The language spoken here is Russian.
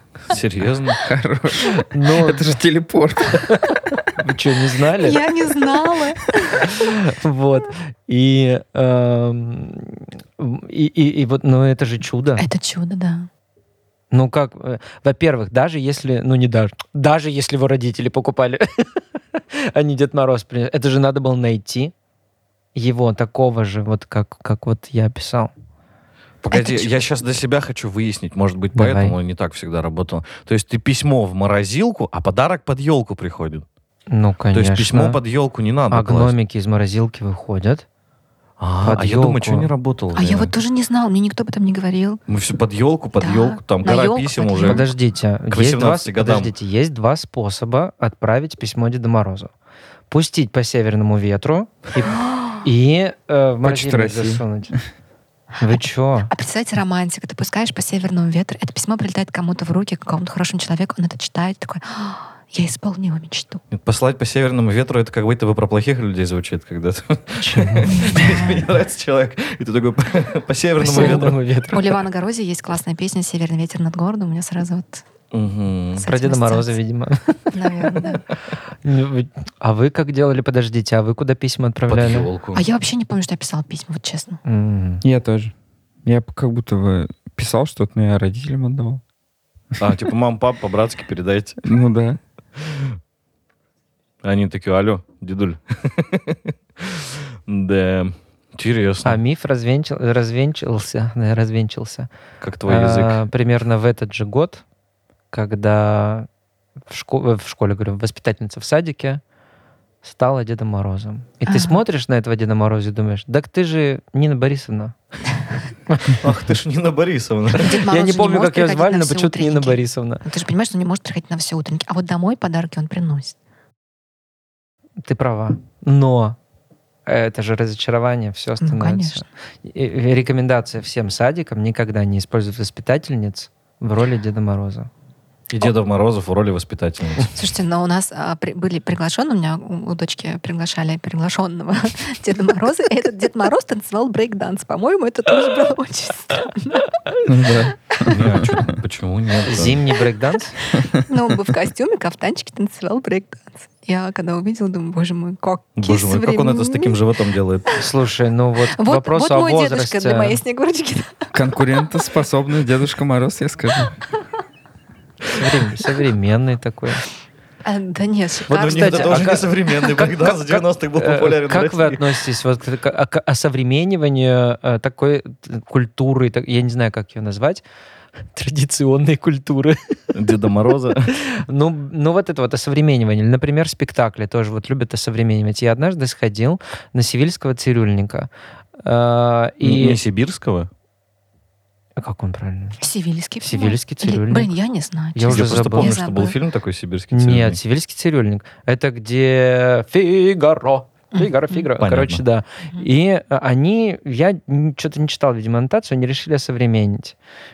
Серьезно? А Хорош. Ну, Это же телепорт. вы что, не знали? Я не знала. Вот. И, эм, и, и, и вот, ну это же чудо. Это чудо, да. Ну как, э, во-первых, даже если, ну не даже, даже если его родители покупали, а не Дед Мороз принес, это же надо было найти его такого же, вот как, как вот я писал. Погоди, Это чё? я сейчас для себя хочу выяснить, может быть, Давай. поэтому он не так всегда работал. То есть ты письмо в морозилку, а подарок под елку приходит. Ну, конечно. То есть письмо под елку не надо А класть. гномики из морозилки выходят. А, под а я думаю, ёлку. что не работало. А я Лена? вот тоже не знала, мне никто об этом не говорил. Мы все под елку, под Да, елку, там на гора ёлку, писем под уже. ёлку. Подождите, а, К есть два, 18 годам. подождите, есть два способа отправить письмо Деду Морозу. Пустить по северному ветру и, и э, Почта в морозильник России. засунуть. Вы чё? А представьте, романтика. Ты пускаешь по северному ветру, это письмо прилетает кому-то в руки, какому-то хорошему человеку, он это читает, такой, «А, я исполнила мечту. Послать по северному ветру, это как будто бы про плохих людей звучит, когда ты- тебе не нравится человек, и ты такой по по северному ветру. Северному ветру. У Ливана Горози есть классная песня «Северный ветер над городом». У меня сразу вот Мгм. с Про этим Деда Мороза, ассоциация. видимо. Наверное, да. Ну, вы- А вы как делали? Подождите, а вы куда письма Под отправляли? елку. А я вообще не помню, что я писала письма, вот честно. М. Я тоже. Я п- как будто бы писал что-то, но я родителям отдавал. А, типа, мам, пап, по-братски передайте. Ну да. Они такие, алло, дедуль. Да. Интересно. А миф развенчил- развенчился, да, развенчился. Как твой а, язык? Примерно в этот же год, когда в, шко- э, в школе, говорю, воспитательница в садике стала Дедом Морозом. И Ага. ты смотришь на этого Деда Мороза и думаешь, так ты же Нина Борисовна. Ах ты ж Нина Борисовна. Дед я Мороз не же помню, может как ее приходить звали, на но все почему-то Нина утренники. Борисовна. Ну, Ты же понимаешь, что он не может приходить на все утренники. А вот домой подарки он приносит. Ты права. Но это же разочарование, все Ну, становится. конечно. И- и Рекомендация всем садикам никогда не использовать воспитательниц в роли Деда Мороза. И Деда Морозов в роли воспитательницы. Слушайте, но у нас а, при- были приглашены, у меня у у дочки приглашали приглашенного Деда Мороза, и этот Дед Мороз танцевал брейк-данс. По-моему, это тоже было очень странно. Ну да. Не, а чё- Почему нет? Зимний брейкданс? Но он был в костюме, а в танчике танцевал брейк-данс. Я когда увидела, думаю, боже мой, как Боже мой, как он это с таким животом делает? Слушай, ну вот, к вот, вопросу вот о мой возрасте. дедушка для моей снегурочки. Конкурентоспособный Дедушка Мороз, я скажу. Соврем- Современный такой. А, да нет, ну, шикарно. не- Кстати, а как- современный как- брейкданс как- Э, Как вы относитесь вот к, к- к осовремениванию э, такой т- культуры, так- я не знаю, как ее назвать, традиционной культуры? Деда Мороза. Ну, ну вот это вот осовременивание. Или, Например, спектакли тоже вот любят осовременивать. Я однажды сходил на сивильского цирюльника. Э, Не И... не сибирского? А Как он правильно? Севильский. фильм. Севильский Или- цирюльник. Блин, я не знаю. Я честно. уже Я просто забыл. помню, Я что забыла. был фильм такой сибирский Нет, цирюльник. сивильский цирюльник. Это где Фигаро. Фигаро, Мгм. Фигаро. Понятно. Короче, да. И э, они, я что-то не читал, видимо, аннотацию, они решили осовременить.